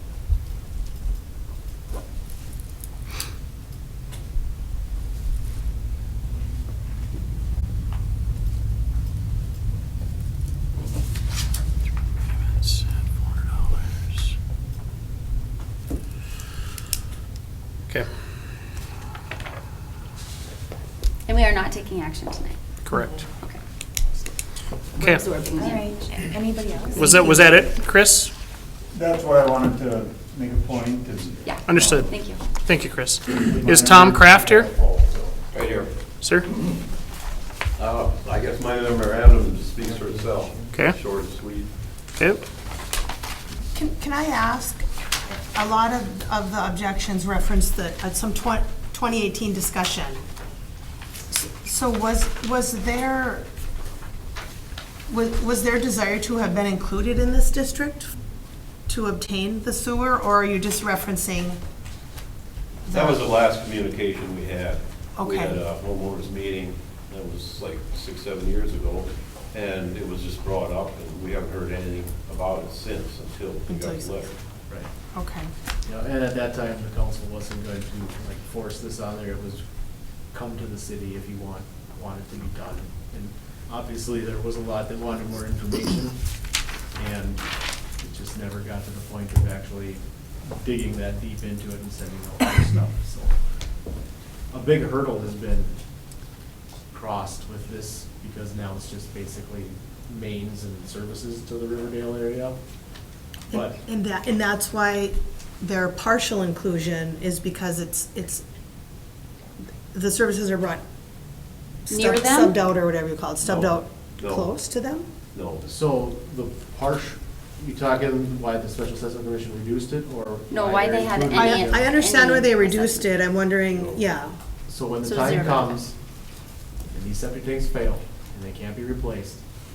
Okay, And we are not taking action tonight, correct. okay. We're Okay, Absorbing all the right, anybody else? was that, was that it, Chris? That's why I wanted to make a point is. Yeah. Understood. Thank you. Thank you, Chris. Is Tom Kraft here, Right here. sir? Uh, I guess my memorandum speaks for itself. Okay. Short and sweet. Okay, Can, can I ask, a lot of, of the objections reference the, uh, some twen- 2018 discussion. S- So was, was there, was, was their desire to have been included in this district to obtain the sewer, or are you just referencing? That was the last communication we had. Okay. We had a homeowners meeting, that was like six, seven years ago, and it was just brought up, and we haven't heard anything about it since until we Until got you the said- letter. Right. Okay. Yeah, and at that time, the council wasn't going to like force this on there, it was come to the city if you want, want it to be done. And obviously, there was a lot that wanted more information, and it just never got to the point of actually digging that deep into it and sending out that stuff, so. A big hurdle has been crossed with this, because now it's just basically mains and services to the Riverdale area. But And that, and that's why their partial inclusion is because it's, it's, the services are brought. Near stubbed- them? Subbed out or whatever you call it, stubbed No, out no. close to them? No, So the partial, you talking why the special assessment commission reduced it or? No, why they're they had including any it? I, I understand where they Any reduced assessment. it, I'm wondering, yeah, So when the So time zero. comes, and these septic tanks fail and they can't be replaced,